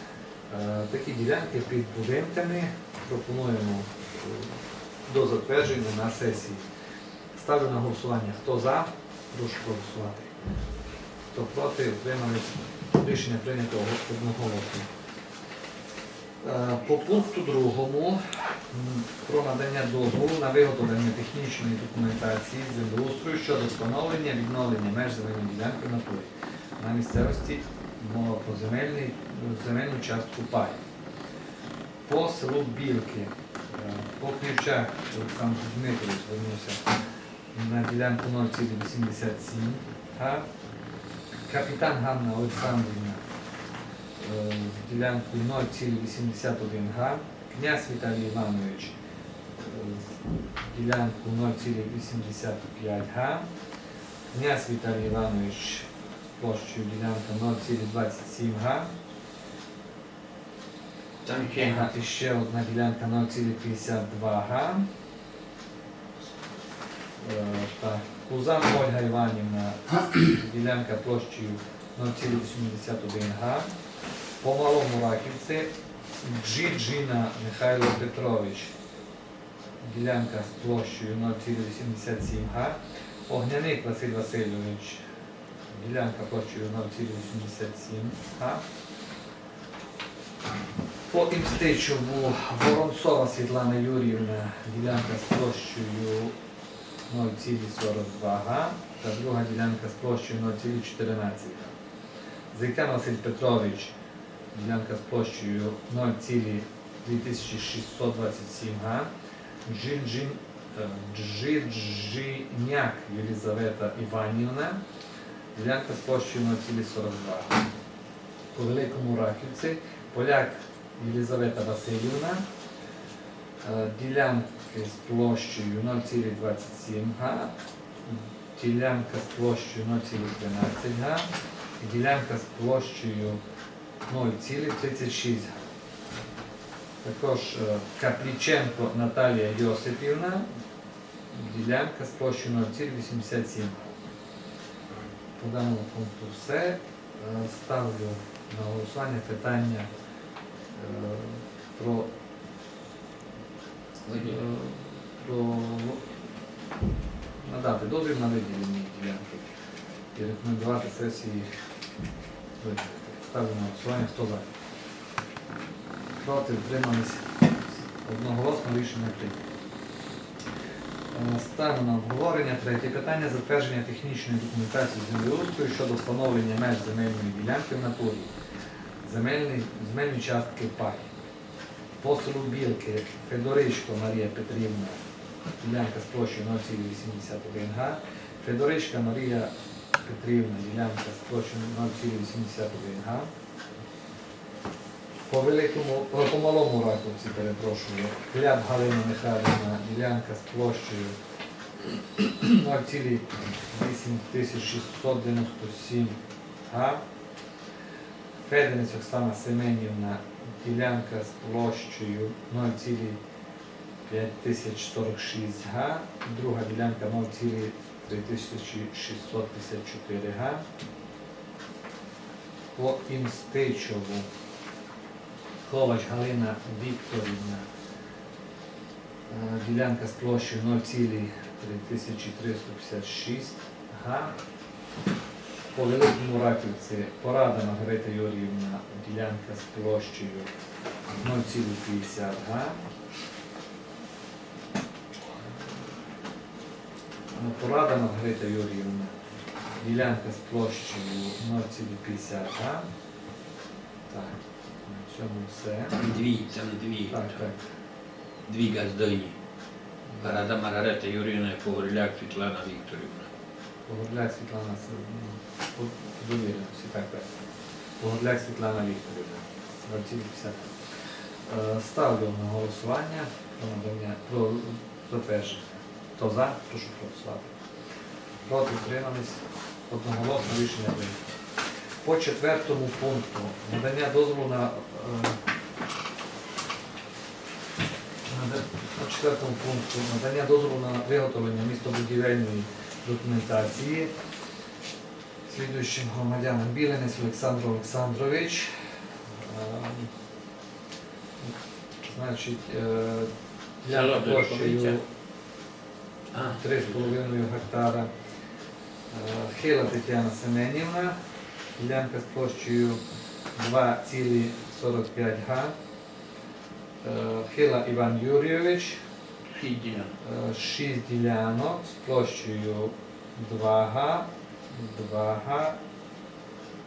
Е, Такі ділянки під будинками пропонуємо е, до затвердження на сесії. Ставлю на голосування. Хто за? Прошу голосувати. Хто проти, утримались. Рішення прийнято одноголосно. Е, По пункту другому про надання дозволу на виготовлення технічної документації з землеустрою щодо встановлення відновлення меж земельної ділянки на полі. На місцевості мова про земельну частку пай. По селу Білки, е, по Кнівчак Олександр Дмитрович звернувся на ділянку 0,87 га. Капітан Ганна Олександрівна е, з ділянкою 0,81 га. Князь Віталій Іванович е, ділянку 0,85 га. Князь Віталій Іванович площею ділянка 0,27 га. Там ще одна ділянка 0,52 га. Е, Кузан Ольга Іванівна, ділянка площею 0,81 га. По малому Раківці Джиджина Михайло Петрович, ділянка з площею 0,87 га. Огняник Василь Васильович, ділянка площею 0,87 га. По Імстичеву Воронцова Світлана Юріївна, ділянка з площею 0,42 га та друга ділянка з площею 0,14 га. Зайкан Василь Петрович, ділянка з площею 0,2627 га. Джинджин, е, Єлізавета Іванівна, ділянка з площею 0,42. По Великому Раківці Поляк Єлізавета Васильівна, е, ділянки з площею 0,27 га, ділянка з площею 0,13 га ділянка з площею 0,36. Також е, Капліченко Наталія Йосипівна, ділянка з площею 0,87. По даному пункту все. Е, Ставлю на голосування питання е, про, про надати дозвіл на виділення ділянки і рекомендувати сесії. Ставлю на голосування, хто за. Проти втримались одноголосно рішення прийнято. Е, Ставимо на обговорення третє питання затвердження технічної документації землеустрою щодо встановлення меж земельної ділянки в натурі. Земельний, земельні частки пай. По селу Білки Федоричко Марія Петрівна, ділянка з площею 0,81 га. Федоричка Марія Петрівна, ділянка з площею 0,81 га. По великому, по малому раковці, перепрошую, Хляб Галина Михайлівна, ділянка з площею 0,8697 га. Феденець Оксана Семенівна, ділянка з площею 0,5046 га, друга ділянка 0,3654 га. По Інстичову Ковач Галина Вікторівна, е, ділянка з площею 0,3356 га. По Великому Раківці Порада Маргарита Юріївна, ділянка з площею 0,50 га. Порада Маргарита Юріївна, ділянка з площею 0,50 га. Так, на цьому все. Дві, там дві. Так, так. Дві газдойні. Рада Маргарета Юріївна і Погорляк Світлана Вікторівна. Погорляк Світлана довіреності, так, так. Погорляк Світлана Вікторівна. 0,50. Е, Ставлю на голосування про надання про затвердження. Хто за, прошу голосувати. Проти утримались. Одноголосно рішення прийнято. По четвертому пункту надання дозволу на е, нада- по четвертому пункту надання дозволу на виготовлення містобудівельної документації слідуючим громадянам Біленець Олександр Олександрович. Е, Значить, е, ділянка площею 3,5 гектара. Е, Хила Тетяна Семенівна, ділянка з площею 2,45 га. Е, Хила Іван Юрійович, Сідіна. 6 ділянок з площею 2 га, 2 га,